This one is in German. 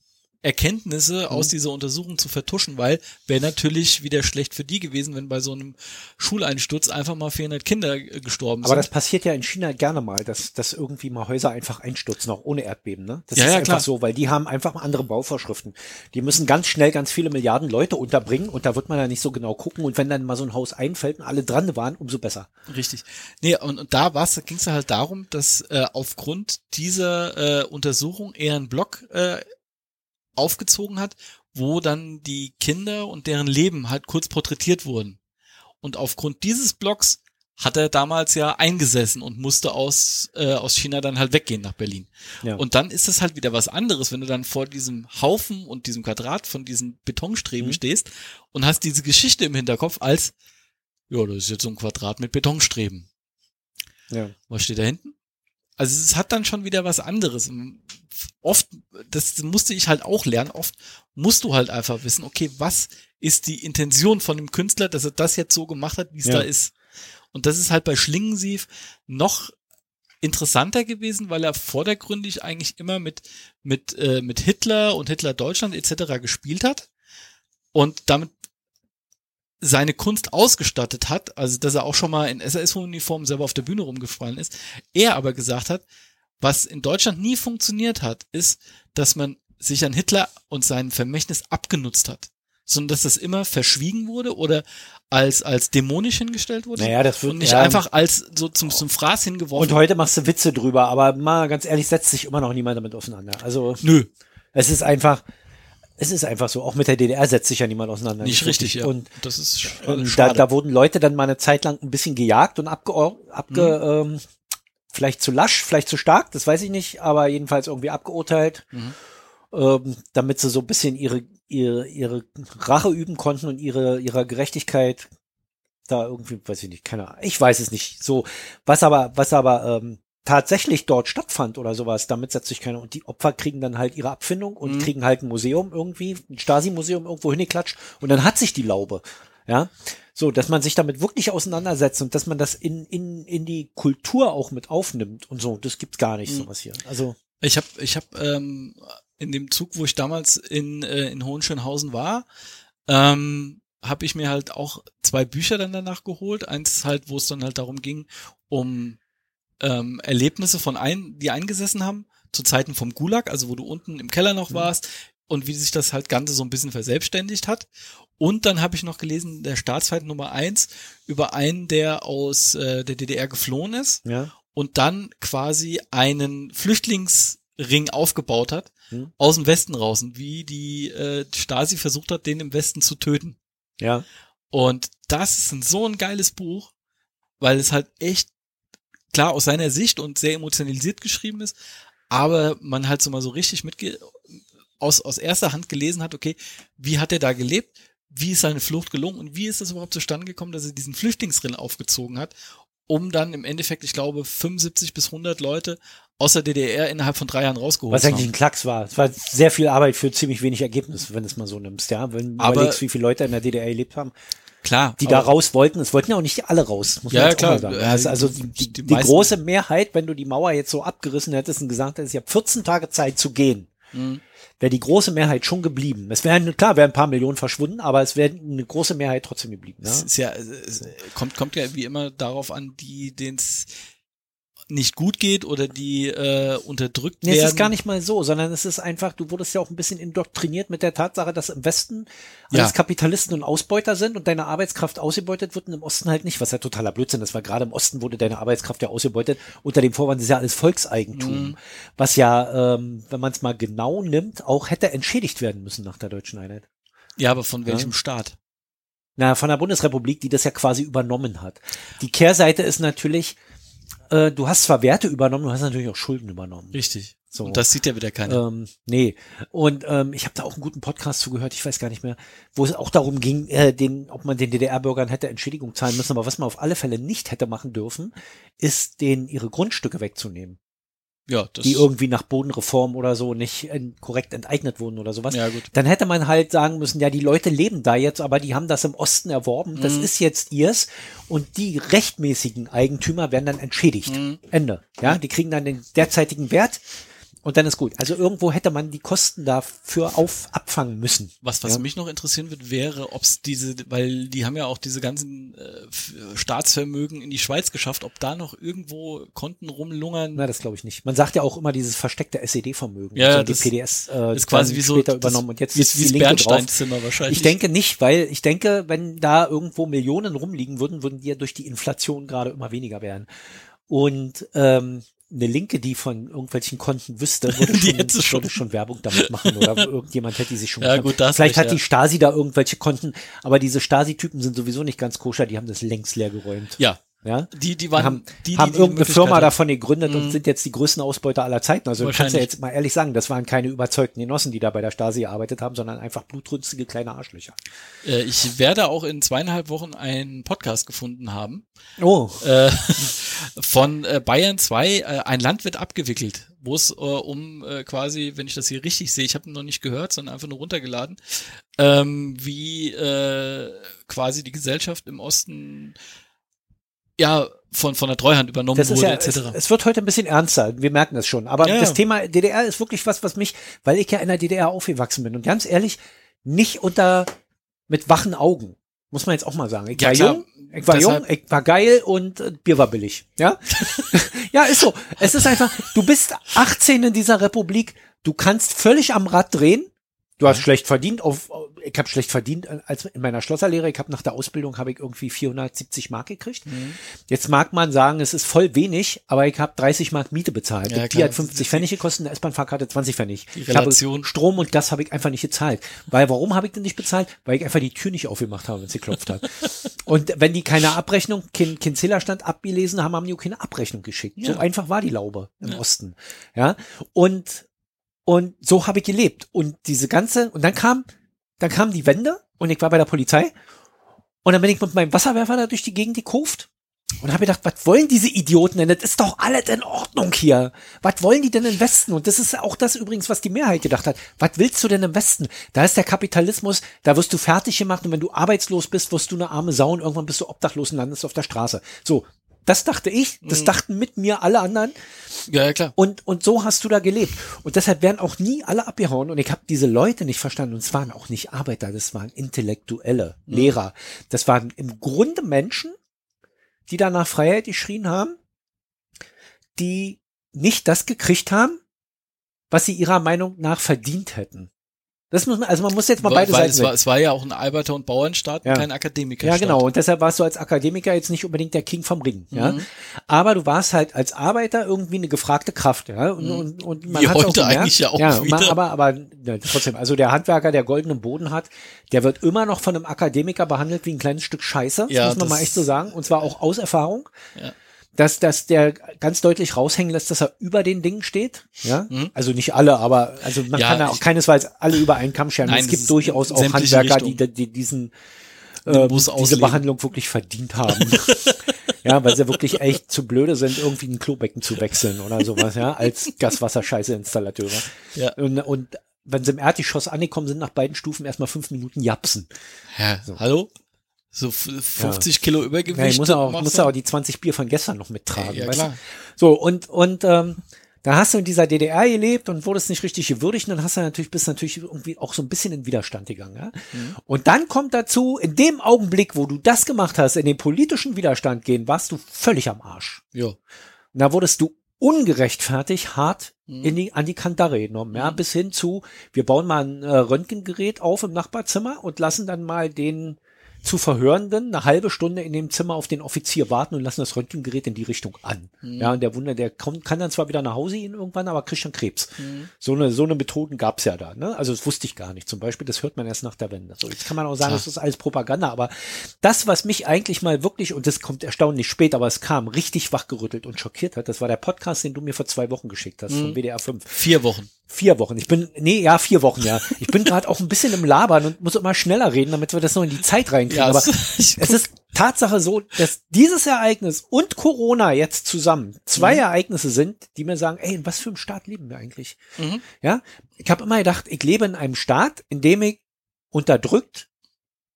Erkenntnisse aus dieser Untersuchung zu vertuschen, weil wäre natürlich wieder schlecht für die gewesen, wenn bei so einem Schuleinsturz einfach mal 400 Kinder äh, gestorben Aber sind. das passiert ja in China gerne mal, dass, dass irgendwie mal Häuser einfach einstürzen, auch ohne Erdbeben. Ne? Das Ja, ist ja, einfach klar. so, weil die haben einfach mal andere Bauvorschriften. Die müssen ganz schnell ganz viele Milliarden Leute unterbringen und da wird man ja nicht so genau gucken. Und wenn dann mal so ein Haus einfällt und alle dran waren, umso besser. Richtig. Nee, und, und da war's, da ging's ja halt darum, dass äh, aufgrund dieser äh, Untersuchung er einen Blog äh, aufgezogen hat, wo dann die Kinder und deren Leben halt kurz porträtiert wurden. Und aufgrund dieses Blogs hat er damals ja eingesessen und musste aus, äh, aus China dann halt weggehen nach Berlin. Ja. Und dann ist das halt wieder was anderes, wenn du dann vor diesem Haufen und diesem Quadrat von diesen Betonstreben Mhm. stehst und hast diese Geschichte im Hinterkopf als, ja, das ist jetzt so ein Quadrat mit Betonstreben. ja. Was steht da hinten? Also es hat dann schon wieder was anderes. Oft, das musste ich halt auch lernen, oft musst du halt einfach wissen, okay, was ist die Intention von dem Künstler, dass er das jetzt so gemacht hat, wie es Ja. da ist. Und das ist halt bei Schlingensief noch interessanter gewesen, weil er vordergründig eigentlich immer mit, mit, äh, mit Hitler und Hitler Deutschland etc. gespielt hat und damit seine Kunst ausgestattet hat, also dass er auch schon mal in SAS-Uniform selber auf der Bühne rumgefallen ist. Er aber gesagt hat, was in Deutschland nie funktioniert hat, ist, dass man sich an Hitler und seinem Vermächtnis abgenutzt hat, sondern dass das immer verschwiegen wurde oder als, als dämonisch hingestellt wurde Naja, das wird und nicht ja, einfach als so zum, zum Fraß hingeworfen. Und heute machst du Witze drüber, aber mal ganz ehrlich, setzt sich immer noch niemand damit auseinander. Also Nö, es ist einfach, es ist einfach so. Auch mit der DDR setzt sich ja niemand auseinander. nicht richtig, ja. Und das ist sch- ähm, da, schade. da wurden Leute dann mal eine Zeit lang ein bisschen gejagt und abge, abge ähm, vielleicht zu lasch, vielleicht zu stark, das weiß ich nicht, aber jedenfalls irgendwie abgeurteilt, Mhm. ähm, damit sie so ein bisschen ihre, ihre, ihre Rache üben konnten und ihre, ihrer Gerechtigkeit da irgendwie, weiß ich nicht, keine Ahnung, ich weiß es nicht. So, was aber, was aber ähm, tatsächlich dort stattfand oder sowas, damit setzt sich keiner. Und die Opfer kriegen dann halt ihre Abfindung und Mhm. kriegen halt ein Museum irgendwie, ein Stasi-Museum irgendwo hingeklatscht und dann hat sich die Laube. Ja, so, dass man sich damit wirklich auseinandersetzt und dass man das in, in, in die Kultur auch mit aufnimmt und so, das gibt's gar nicht, Mhm. sowas hier. Also, Ich habe ich hab, ähm, in dem Zug, wo ich damals in, äh, in Hohenschönhausen war, ähm, habe ich mir halt auch zwei Bücher dann danach geholt. Eins halt, wo es dann halt darum ging, um ähm, Erlebnisse von ein, die eingesessen haben, zu Zeiten vom Gulag, also wo du unten im Keller noch Mhm. warst und wie sich das halt Ganze so ein bisschen verselbstständigt hat. Und dann habe ich noch gelesen, der Staatsfeind Nummer eins über einen, der aus äh, der DDR geflohen ist ja. und dann quasi einen Flüchtlingsring aufgebaut hat, Hm. aus dem Westen raus, und wie die äh, Stasi versucht hat, den im Westen zu töten. Ja. Und das ist ein, so ein geiles Buch, weil es halt echt klar aus seiner Sicht und sehr emotionalisiert geschrieben ist, aber man halt so mal so richtig mitge aus, aus erster Hand gelesen hat, okay, wie hat er da gelebt? Wie ist seine Flucht gelungen und wie ist es überhaupt zustande gekommen, dass er diesen Flüchtlingsring aufgezogen hat, um dann im Endeffekt, ich glaube, 75 bis 100 Leute aus der DDR innerhalb von drei Jahren rausgeholt Was eigentlich haben. ein Klacks war. Es war sehr viel Arbeit für ziemlich wenig Ergebnis, wenn du es mal so nimmst, ja. Wenn du Aber- überlegst, wie viele Leute in der DDR gelebt haben, Klar. die da aber- raus wollten. Es wollten ja auch nicht alle raus, muss Ja, man jetzt klar. auch mal sagen. Ja, Also, also die- die, die die meisten- große Mehrheit, wenn du die Mauer jetzt so abgerissen hättest und gesagt hättest, ihr habt 14 Tage Zeit zu gehen, Mhm. wäre die große Mehrheit schon geblieben. Es wären, klar, wären ein paar Millionen verschwunden, aber es wäre eine große Mehrheit trotzdem geblieben. ne? Ja? Also. Es ist ja, es kommt, kommt ja wie immer darauf an, die, denen es nicht gut geht oder die äh, unterdrückt Nee, werden. es ist gar nicht mal so, sondern es ist einfach, du wurdest ja auch ein bisschen indoktriniert mit der Tatsache, dass im Westen Ja. alles Kapitalisten und Ausbeuter sind und deine Arbeitskraft ausgebeutet wird und im Osten halt nicht, was ja totaler Blödsinn ist, weil gerade im Osten wurde deine Arbeitskraft ja ausgebeutet unter dem Vorwand, es ist ja alles Mhm. Volkseigentum, was ja, ähm, wenn man es mal genau nimmt, auch hätte entschädigt werden müssen nach der deutschen Einheit. Ja, aber von welchem Staat? Na, von der Bundesrepublik, die das ja quasi übernommen hat. Die Kehrseite ist natürlich, äh, du hast zwar Werte übernommen, du hast natürlich auch Schulden übernommen. Richtig. So. Und das sieht ja wieder keiner. Ähm, nee. Und ähm, ich habe da auch einen guten Podcast zugehört, ich weiß gar nicht mehr, wo es auch darum ging, äh, den, ob man den DDR-Bürgern hätte Entschädigung zahlen müssen. Aber was man auf alle Fälle nicht hätte machen dürfen, ist denen ihre Grundstücke wegzunehmen, ja, das die irgendwie nach Bodenreform oder so nicht äh, korrekt enteignet wurden oder sowas. Ja, gut. Dann hätte man halt sagen müssen, ja, die Leute leben da jetzt, aber die haben das im Osten erworben, das Mhm. ist jetzt ihrs und die rechtmäßigen Eigentümer werden dann entschädigt. Mhm. Ende. Ja, die kriegen dann den derzeitigen Wert und dann ist gut. Also irgendwo hätte man die Kosten dafür auf abfangen müssen. Was, was Ja. mich noch interessieren wird, wäre, ob es diese, weil die haben ja auch diese ganzen äh, F- Staatsvermögen in die Schweiz geschafft, ob da noch irgendwo Konten rumlungern. Na, das glaube ich nicht. Man sagt ja auch immer dieses versteckte SED-Vermögen. Ja, also die das PDS äh, ist quasi dann wie so später das- übernommen und jetzt wie- ist wie die das Linke drauf. Bernsteinzimmer wahrscheinlich. Ich denke nicht, weil ich denke, wenn da irgendwo Millionen rumliegen würden, würden die ja durch die Inflation gerade immer weniger werden. Und ähm, eine Linke, die von irgendwelchen Konten wüsste, würde Die schon, hätte schon. Würde schon Werbung damit machen oder irgendjemand hätte die sich schon Ja, gekauft. gut, das Vielleicht nicht, hat ja. die Stasi da irgendwelche Konten, aber diese Stasi-Typen sind sowieso nicht ganz koscher, die haben das längst leer geräumt. Ja, Ja? die, die waren, haben, die, die, haben die irgendeine die Firma Möglichkeit davon gegründet Mhm. und sind jetzt die größten Ausbeuter aller Zeiten. Also du kannst ja Wahrscheinlich. jetzt mal ehrlich sagen, das waren keine überzeugten Genossen, die da bei der Stasi gearbeitet haben, sondern einfach blutrünstige kleine Arschlöcher. Äh, ich werde auch in zweieinhalb Wochen einen Podcast gefunden haben Oh, äh, von äh, Bayern 2, äh, ein Land wird abgewickelt, wo es äh, um äh, quasi, wenn ich das hier richtig sehe, ich habe ihn noch nicht gehört, sondern einfach nur runtergeladen, ähm, wie äh, quasi die Gesellschaft im Osten ja von von der Treuhand übernommen das ist wurde ja, etc. es, es wird heute ein bisschen ernster. Wir merken das schon. Aber Ja, das ja. Thema DDR ist wirklich was, was mich, weil ich ja in der DDR aufgewachsen bin und ganz ehrlich, nicht unter, mit wachen Augen. Muss man jetzt auch mal sagen. Ich Ja, war klar. jung, ich war jung, Deshalb- ich war geil und äh, Bier war billig. Ja? ja, ist so. Es ist einfach, du bist 18 in dieser Republik, du kannst völlig am Rad drehen. Du hast schlecht verdient auf ich habe schlecht verdient äh, als in meiner Schlosserlehre, ich habe nach der Ausbildung habe ich irgendwie 470 Mark gekriegt. Mhm. Jetzt mag man sagen, es ist voll wenig, aber ich habe 30 Mark Miete bezahlt. Ja, die klar. hat 50 Pfennig gekostet, eine S-Bahn-Fahrkarte 20 Pfennig. Die Ich habe Relation. Strom und Gas habe ich einfach nicht gezahlt. Weil warum habe ich denn nicht bezahlt? Weil ich einfach die Tür nicht aufgemacht habe, wenn sie geklopft hat. und wenn die keine Abrechnung, kein, kein Zählerstand abgelesen haben, haben die auch keine Abrechnung geschickt. Ja. So einfach war die Laube im Osten. Ja. Und, und so habe ich gelebt. Und diese ganze, und dann kam, dann kam die Wende und ich war bei der Polizei. Und dann bin ich mit meinem Wasserwerfer da durch die Gegend gekauft und habe gedacht, was wollen diese Idioten denn? Das ist doch alles in Ordnung hier. Was wollen die denn im Westen? Und das ist auch das übrigens, was die Mehrheit gedacht hat. Was willst du denn im Westen? Da ist der Kapitalismus, da wirst du fertig gemacht und wenn du arbeitslos bist, wirst du eine arme Sau und irgendwann bist du obdachlos und landest auf der Straße. So, das dachte ich, das dachten mit mir alle anderen. ja, ja klar. Und, und so hast du da gelebt. Und deshalb werden auch nie alle abgehauen. Und ich habe diese Leute nicht verstanden. Und es waren auch nicht Arbeiter, das waren Intellektuelle, Mhm. Lehrer. Das waren im Grunde Menschen, die da nach Freiheit geschrien haben, die nicht das gekriegt haben, was sie ihrer Meinung nach verdient hätten. Das muss man, also man muss jetzt mal Weil, beide weil Seiten es sehen. war, es war ja auch ein Arbeiter- und Bauernstaat, Ja. kein Akademikerstaat. Ja, genau. Und deshalb warst du als Akademiker jetzt nicht unbedingt der King vom Ring. Ja? Mhm. Aber du warst halt als Arbeiter irgendwie eine gefragte Kraft. Ja? Und, und, und man Mhm. Wie hat's auch heute gemerkt, eigentlich ja auch ja, man, wieder. Aber, aber ne, trotzdem, also der Handwerker, der goldenen Boden hat, der wird immer noch von einem Akademiker behandelt wie ein kleines Stück Scheiße. Das Ja, muss man das- mal echt so sagen. Und zwar auch aus Erfahrung. Ja. Dass, dass der ganz deutlich raushängen lässt, dass er über den Dingen steht. Ja? Also nicht alle, aber also man Mhm. Ja, kann ja auch ich- keinesfalls alle über einen Kamm scheren. Nein, es das gibt ist durchaus auch sämtliche Handwerker, die, Richtungen. die diesen Den ähm, Bus diese auslegen. Behandlung wirklich verdient haben. Ja, weil sie wirklich echt zu blöde sind, irgendwie ein Klobecken zu wechseln oder sowas, ja, als Gaswasserscheiße-Installateure. Ja. Und, und wenn sie im Erdgeschoss angekommen sind, nach beiden Stufen erstmal fünf Minuten japsen. Hä, So. Hallo? So f- 50 Kilo Übergewicht. Ja, ich muss auch, machst muss du? auch die 20 Bier von gestern noch mittragen. Ja, weißt du? klar. So, und, und ähm, da hast du in dieser DDR gelebt und wurdest nicht richtig gewürdigt und dann hast du natürlich, bist natürlich irgendwie auch so ein bisschen in Widerstand gegangen. Ja? Und dann kommt dazu, in dem Augenblick, wo du das gemacht hast, in den politischen Widerstand gehen, warst du völlig am Arsch. Ja. Und da wurdest du ungerechtfertigt hart in die, an die Kandare genommen, ja, bis hin zu, wir bauen mal ein äh, Röntgengerät auf im Nachbarzimmer und lassen dann mal den zu Verhörenden eine halbe Stunde in dem Zimmer auf den Offizier warten und lassen das Röntgengerät in die Richtung an. Ja, und der Wunder, der kommt, kann dann zwar wieder nach Hause gehen irgendwann, aber kriegt dann Krebs. So eine, so eine Methoden gab's ja da, ne? Also das wusste ich gar nicht. Zum Beispiel, das hört man erst nach der Wende. So, jetzt kann man auch sagen, das ist alles Propaganda, aber das, was mich eigentlich mal wirklich, und das kommt erstaunlich spät, aber es kam, richtig wachgerüttelt und schockiert hat, das war der Podcast, den du mir vor zwei Wochen geschickt hast, von WDR 5. Vier Wochen. Vier Wochen. Ich bin, nee, ja, vier Wochen, ja. Ich bin gerade auch ein bisschen im Labern und muss immer schneller reden, damit wir das noch in die Zeit reinkriegen. Ja, aber ich es ist Tatsache so, dass dieses Ereignis und Corona jetzt zusammen zwei Ereignisse sind, die mir sagen, ey, in was für einem Staat leben wir eigentlich? Ja, ich habe immer gedacht, ich lebe in einem Staat, in dem ich unterdrückt,